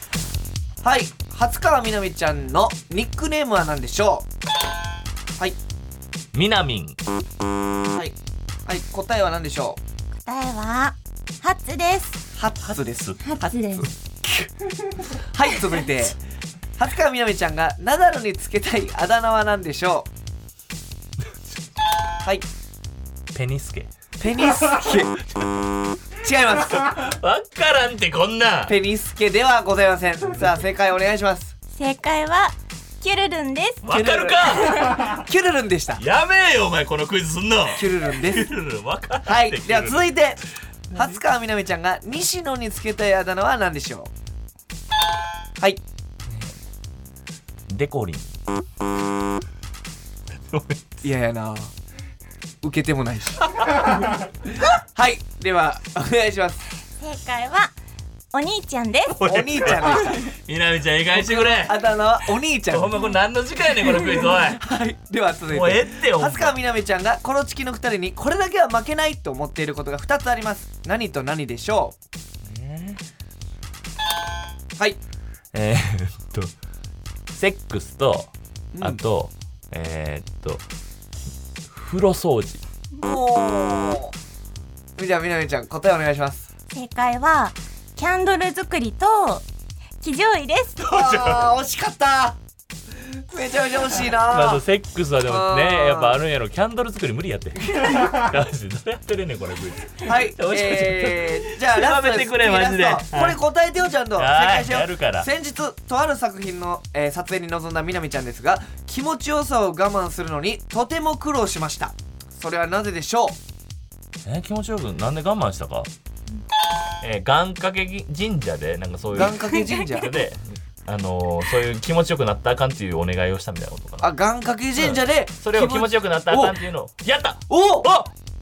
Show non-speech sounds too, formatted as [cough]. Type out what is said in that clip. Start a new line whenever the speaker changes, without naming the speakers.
はい、初川みなみちゃんのニックネームは何でしょうはい、
みなみん
はい、はい、答えは何でしょ
答えは、ハツです。
う初です。
ハツです。
はい、続いて。初川みなみちゃんがナダルにつけたいあだ名は何でしょ
[laughs]
うはい、
ペニスケ
ペニス
[laughs]
ケ。違います。
分からんってこんなん
ペニスケではございません。さあ、正解お願いします。
正解は、キュルルンです。
分かるか
キュルルンでした。
やべえよお前このクイズすんの
キュルルンです。
分からんっ
[laughs]
て
はい、では続いて、初川みなみちゃんが西野につけたいあだ名は何でしょうはい、
デコリン [laughs]
いややな受けてもな
[laughs]
いし。はい、では、お願いします。
正解は、お兄ちゃんです。
お兄ちゃんでし
みなみちゃん意外してくれ
た。あだ名はお兄ちゃん
ほん
で
まこれ何の時間やねんこのクイズおい
す。はい、では続い
もうええ
て。
ってよほんま
初川みなみちゃんがこのチキの二人にこれだけは負けないと思っていることが二つあります何と何でしょうはい
えーっとセックスと
うん
あと、えーっと風呂掃除
おーじゃあみなみちゃん答えお願いします
正解は、キャンドル作りと、騎乗位です。
あー惜しかっためちゃめちゃ惜しいな、
まあそうセックスはでも
あ
ね
ー
やっぱあるんやろキャンドル作り無理やってマジでどうやってるねんこれクイズ [laughs]
はい
惜しかった
えー、じゃあ
[laughs]
ラストです
狭めてくれマジで
ラストこれ答えてよちゃんと正
は
解
い
しよう
やるから
先日とある作品の、えー撮影に臨んだみなみちゃんですが気持ちよさを我慢するのにとても苦労しましたそれはなぜでしょう
え気持ちよくなんで我慢したかえー願掛けぎ神社でなんかそういう
願掛け神社
であのーそういう気持ちよくなったらあかんっていうお願いをしたみたいなことかな
あ願掛け神社で、
それを気持ちよくなったらあかんっていうのをやった
お
お